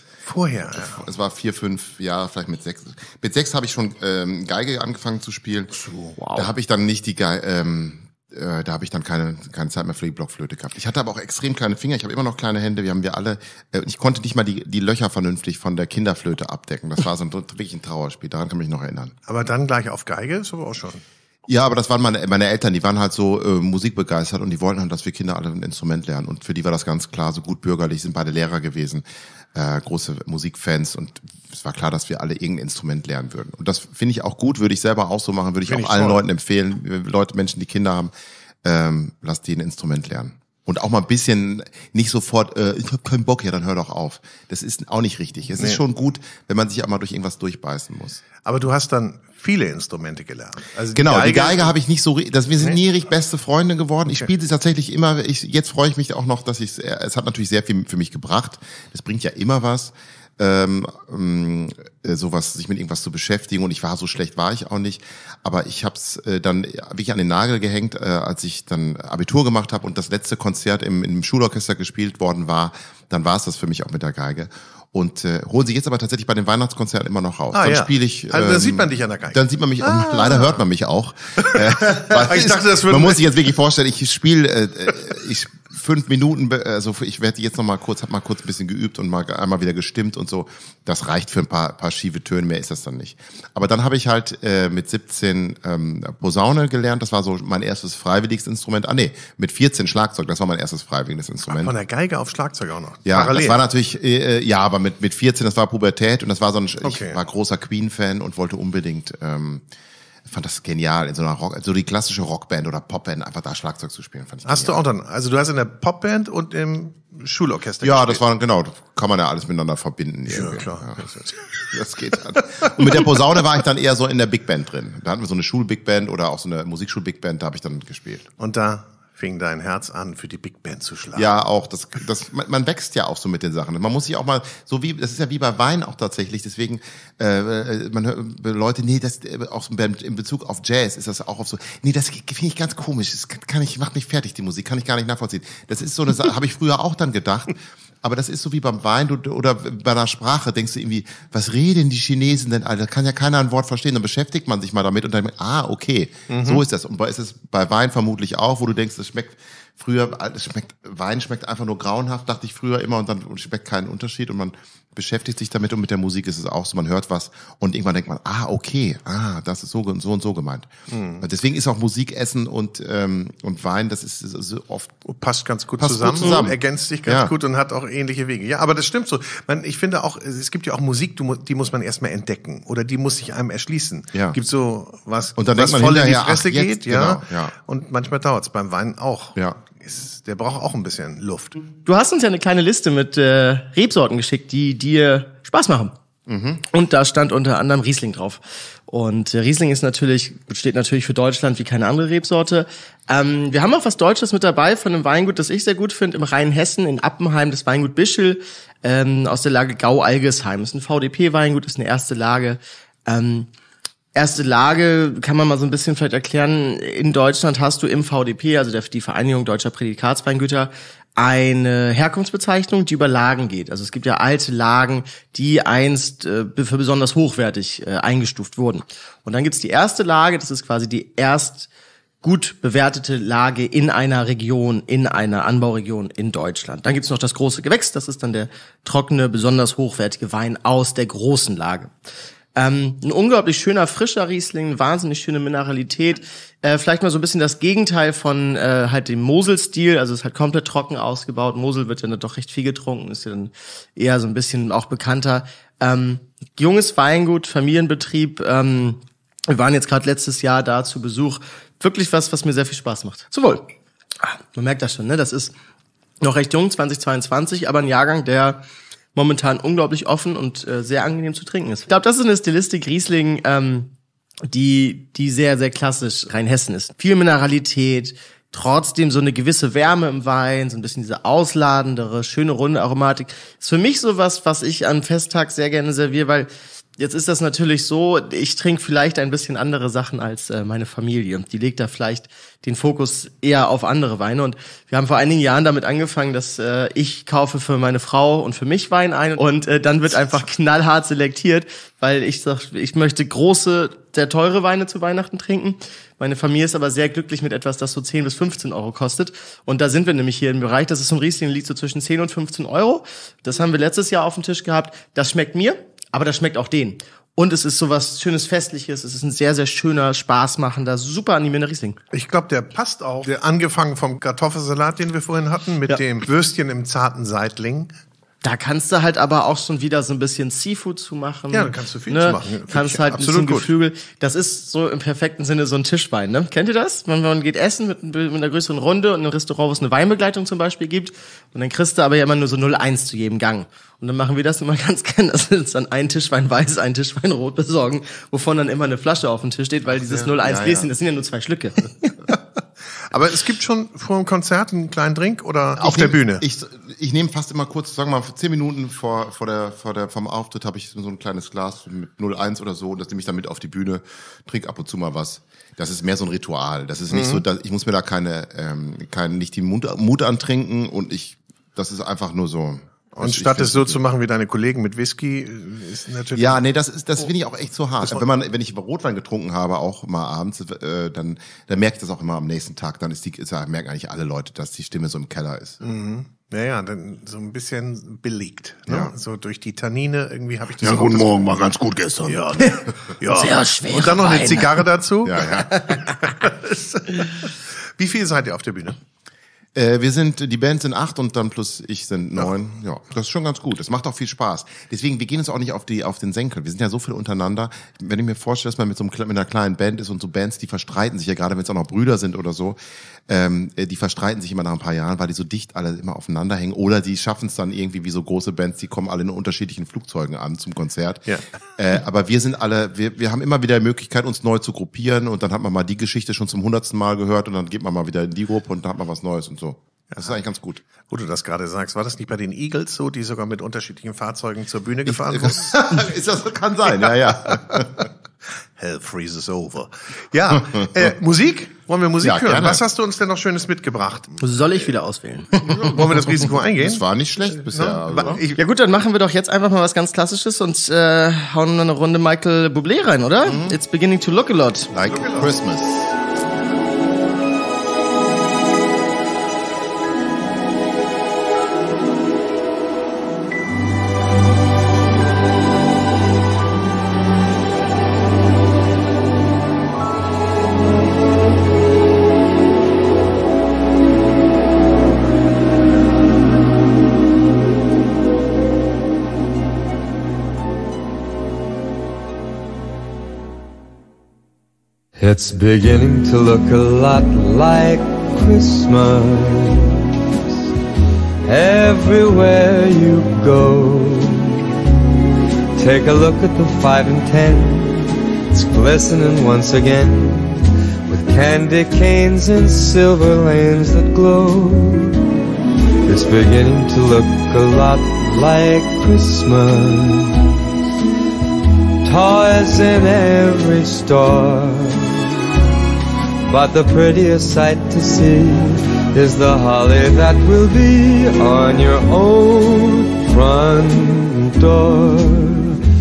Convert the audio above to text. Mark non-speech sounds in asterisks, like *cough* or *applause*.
Vorher. Ja. Es war vier, fünf Jahre, vielleicht mit sechs. Mit sechs habe ich schon ähm, Geige angefangen zu spielen. wow. Da habe ich dann nicht die Geige, ähm, äh, da habe ich dann keine, keine Zeit mehr für die Blockflöte gehabt. Ich hatte aber auch extrem kleine Finger, ich habe immer noch kleine Hände, wir haben wir alle, äh, ich konnte nicht mal die, die Löcher vernünftig von der Kinderflöte abdecken. Das war so ein wirklich ein Trauerspiel, daran kann ich mich noch erinnern. Aber dann gleich auf Geige ist aber auch schon. Ja, aber das waren meine, meine Eltern, die waren halt so äh, musikbegeistert und die wollten halt, dass wir Kinder alle ein Instrument lernen. Und für die war das ganz klar, so gut bürgerlich, sind beide Lehrer gewesen, äh, große Musikfans und es war klar, dass wir alle irgendein Instrument lernen würden. Und das finde ich auch gut, würde ich selber auch so machen, würde ich Find auch ich allen toll. Leuten empfehlen, Leute, Menschen, die Kinder haben, ähm, lasst die ein Instrument lernen. Und auch mal ein bisschen nicht sofort, äh, ich habe keinen Bock, ja, dann hör doch auf. Das ist auch nicht richtig. Es Nee. ist schon gut, wenn man sich einmal durch irgendwas durchbeißen muss. Aber du hast dann viele Instrumente gelernt. Also Genau, die Geige habe ich nicht so, das, wir sind Nee? nie richtig beste Freunde geworden. Ich spiele sie tatsächlich immer, ich, jetzt freue ich mich auch noch, dass ich es hat natürlich sehr viel für mich gebracht. Das bringt ja immer was, ähm, äh, sowas, sich mit irgendwas zu beschäftigen und ich war so schlecht war ich auch nicht, aber ich habe es äh, dann wirklich an den Nagel gehängt, äh, als ich dann Abitur gemacht habe und das letzte Konzert im, im Schulorchester gespielt worden war, dann war es das für mich auch mit der Geige. Und äh, holen sie jetzt aber tatsächlich bei den Weihnachtskonzerten immer noch raus. Ah, dann ja. spiele ich. ähm, Also da sieht man dich an der Geige. Dann sieht man mich, auch, leider hört man mich auch. *laughs* Äh, Ich dachte, das würde- Man muss sich jetzt wirklich vorstellen, ich spiele, äh, äh, ich fünf Minuten, also ich werde jetzt noch mal kurz, habe mal kurz ein bisschen geübt und mal einmal wieder gestimmt und so. Das reicht für ein paar, paar schiefe Töne, mehr ist das dann nicht. Aber dann habe ich halt äh, mit 17 ähm, Posaune gelernt. Das war so mein erstes freiwilliges Instrument. Ah nee, mit 14 Schlagzeug. Das war mein erstes freiwilliges Instrument. Von der Geige auf Schlagzeug auch noch. Ja, Parallel. das war natürlich, äh, äh, ja, aber mit, mit 14, das war Pubertät und das war so ein, Okay. ich war großer Queen-Fan und wollte unbedingt, ähm, fand das genial, in so einer Rock, so die klassische Rockband oder Popband einfach da Schlagzeug zu spielen, fand ich Hast du auch dann, also du hast in der Popband und im Schulorchester Ja, gespielt. das war, genau, kann man ja alles miteinander verbinden. Ja, irgendwie. klar. Ja, *laughs* das geht dann. Und mit der Posaune war ich dann eher so in der Big Band drin. Da hatten wir so eine Schul-Big Band oder auch so eine Musikschul-Big Band, da habe ich dann gespielt. Und da fing dein Herz an, für die Big Band zu schlagen. Ja, auch das, das man, wächst ja auch so mit den Sachen. Man muss sich auch mal so wie das ist ja wie bei Wein auch tatsächlich. Deswegen äh, äh, man hört Leute, nee, das äh, auch so in Bezug auf Jazz ist das auch auf so. Nee, das finde ich ganz komisch. Das kann ich macht mich fertig die Musik, kann ich gar nicht nachvollziehen. Das ist so eine Sache, *laughs* habe ich früher auch dann gedacht. Aber das ist so wie beim Wein du, oder bei einer Sprache, denkst du irgendwie, was reden die Chinesen denn, Alter? Kann ja keiner ein Wort verstehen. Dann beschäftigt man sich mal damit und dann, ah, okay, so ist das. Und bei- ist es bei Wein vermutlich auch, wo du denkst, es schmeckt früher, es schmeckt, Wein schmeckt einfach nur grauenhaft, dachte ich früher immer und dann schmeckt keinen Unterschied und man beschäftigt sich damit und mit der Musik ist es auch so, man hört was und irgendwann denkt man, ah, okay, ah, das ist so, und so und so gemeint. Und Deswegen ist auch Musik, Essen und, ähm, und Wein, das ist so oft passt ganz gut Passt gut zusammen, zusammen. ergänzt sich ganz Ja. gut und hat auch ähnliche Wege. Ja, aber das stimmt so. Man, ich finde auch, es gibt ja auch Musik, die muss man erstmal entdecken oder die muss sich einem erschließen. Ja. Gibt so was, Und dann was denkt man voll in die hinterher, ach, Fresse jetzt, geht, ja. genau, ja. Und manchmal dauert's beim Wein auch. Ja. Ist, der braucht auch ein bisschen Luft. Du hast uns ja eine kleine Liste mit äh, Rebsorten geschickt, die dir Spaß machen. Und da stand unter anderem Riesling drauf. Und äh, Riesling ist natürlich, steht natürlich für Deutschland wie keine andere Rebsorte. Ähm, wir haben auch was Deutsches mit dabei von einem Weingut, das ich sehr gut finde, im Rheinhessen, in Appenheim, das Weingut Bischel, ähm, aus der Lage Gau-Algesheim. Ist ein VDP-Weingut, ist eine erste Lage. Ähm, Erste Lage kann man mal so ein bisschen vielleicht erklären. In Deutschland hast du im VDP, also die Vereinigung Deutscher Prädikatsweingüter, eine Herkunftsbezeichnung, die über Lagen geht. Also es gibt ja alte Lagen, die einst äh, für besonders hochwertig äh, eingestuft wurden. Und dann gibt's die erste Lage, das ist quasi die erst gut bewertete Lage in einer Region, in einer Anbauregion in Deutschland. Dann gibt's noch das große Gewächs, das ist dann der trockene, besonders hochwertige Wein aus der großen Lage. Ähm, ein unglaublich schöner, frischer Riesling, wahnsinnig schöne Mineralität. Äh, vielleicht mal so ein bisschen das Gegenteil von äh, halt dem Mosel-Stil. Also es ist halt komplett trocken ausgebaut. Mosel wird ja dann doch recht viel getrunken, ist ja dann eher so ein bisschen auch bekannter. Ähm, junges Weingut, Familienbetrieb. Ähm, wir waren jetzt gerade letztes Jahr da zu Besuch. Wirklich was, was mir sehr viel Spaß macht. Zum Wohl. Ah, Man merkt das schon, ne? Das ist noch recht jung, 2022, aber ein Jahrgang, der momentan unglaublich offen und äh, sehr angenehm zu trinken ist. Ich glaube, das ist eine Stilistik Riesling, ähm, die, die sehr, sehr klassisch Rheinhessen ist. Viel Mineralität, trotzdem so eine gewisse Wärme im Wein, so ein bisschen diese ausladendere, schöne runde Aromatik. Ist für mich sowas, was ich an Festtag sehr gerne serviere, weil Jetzt ist das natürlich so, ich trinke vielleicht ein bisschen andere Sachen als äh, meine Familie. Die legt da vielleicht den Fokus eher auf andere Weine. Und wir haben vor einigen Jahren damit angefangen, dass äh, ich kaufe für meine Frau und für mich Wein ein. Und äh, dann wird einfach knallhart selektiert, weil ich sag, ich möchte große, sehr teure Weine zu Weihnachten trinken. Meine Familie ist aber sehr glücklich mit etwas, das so 10 bis 15 Euro kostet. Und da sind wir nämlich hier im Bereich. Das ist so ein Riesling, liegt so zwischen 10 und 15 Euro. Das haben wir letztes Jahr auf dem Tisch gehabt. Das schmeckt mir, aber das schmeckt auch denen. Und es ist so was schönes Festliches. Es ist ein sehr, sehr schöner, spaßmachender, super animierender Riesling. Ich glaube, der passt auch. Der, angefangen vom Kartoffelsalat, den wir vorhin hatten, mit Ja. dem Würstchen im zarten Seitling. Da kannst du halt aber auch schon wieder so ein bisschen Seafood zu machen. Ja, da kannst du viel zu machen. Kannst halt ein bisschen gut. Geflügel. Das ist so im perfekten Sinne so ein Tischwein, ne? Kennt ihr das? Man, man geht essen mit, mit einer größeren Runde und in einem Restaurant, wo es eine Weinbegleitung zum Beispiel gibt. Und dann kriegst du aber ja immer nur so 0,1 zu jedem Gang. Und dann machen wir das immer *laughs* ganz gerne, dass wir uns dann einen Tischwein weiß, einen Tischwein rot besorgen, wovon dann immer eine Flasche auf dem Tisch steht, weil dieses 0,1 ja, Gläschen, ja. das sind ja nur zwei Schlücke. *laughs* Aber es gibt schon vor dem Konzert einen kleinen Drink oder auf Ich der nehm- Bühne? Ich, ich nehme fast immer kurz, sagen wir mal, zehn Minuten vor, vor der, vor der, vom Auftritt habe ich so ein kleines Glas mit 0,1 oder so und das nehme ich dann mit auf die Bühne, trinke ab und zu mal was. Das ist mehr so ein Ritual. Das ist nicht Mhm. so, dass, ich muss mir da keine, ähm, kein, nicht die Mut, Mut antrinken und ich, das ist einfach nur so. Und Ich statt es so zu machen wie deine Kollegen mit Whisky, äh, ist natürlich. Ja, nee, das ist, das finde ich auch echt so hart. Wenn man, wenn ich Rotwein getrunken habe, auch mal abends, äh, dann, dann merke ich das auch immer am nächsten Tag. Dann ist die, ist, ja- merken eigentlich alle Leute, dass die Stimme so im Keller ist. Ja, ja, dann so ein bisschen belegt. Ne? Ja. So durch die Tannine irgendwie habe ich das Ja, auch guten Morgen, war ganz gut gestern. Ja, *laughs* ne? ja. Sehr schwere Und dann noch eine. Zigarre dazu. Ja, ja. *laughs* Wie viel seid ihr auf der Bühne? Äh, wir sind, die Band sind acht und dann plus ich sind neun. Ja, das ist schon ganz gut. Es macht auch viel Spaß. Deswegen, wir gehen uns auch nicht auf die, auf den Senkel. Wir sind ja so viel untereinander. Wenn ich mir vorstelle, dass man mit so einem, mit einer kleinen Band ist und so Bands, die verstreiten sich ja gerade, wenn es auch noch Brüder sind oder so, ähm, äh, die verstreiten sich immer nach ein paar Jahren, weil die so dicht alle immer aufeinander hängen. Oder die schaffen es dann irgendwie wie so große Bands, die kommen alle in unterschiedlichen Flugzeugen an zum Konzert. Ja. Äh, aber wir sind alle, wir, wir haben immer wieder die Möglichkeit, uns neu zu gruppieren und dann hat man mal die Geschichte schon zum hundertsten Mal gehört und dann geht man mal wieder in die Gruppe und dann hat man was Neues und so. Das ist eigentlich ganz gut. Wo du das gerade sagst, war das nicht bei den Eagles so, die sogar mit unterschiedlichen Fahrzeugen zur Bühne gefahren wurden? *laughs* ist das, kann sein, ja, ja. *laughs* Hell freezes over. Ja, äh, Musik? Wollen wir Musik Ja, hören? gerne. Was hast du uns denn noch Schönes mitgebracht? Soll ich wieder auswählen? *laughs* Wollen wir das Risiko eingehen? Das war nicht schlecht bisher. Wa- Also. Ja gut, dann machen wir doch jetzt einfach mal was ganz Klassisches und äh, hauen eine Runde Michael Bublé rein, oder? It's beginning to look a lot. Like Christmas. It's beginning to look a lot like Christmas everywhere you go. Take a look at the five and ten, it's glistening once again with candy canes and silver lanes that glow. It's beginning to look a lot like Christmas toys in every store. But the prettiest sight to see is the holly that will be on your own front door.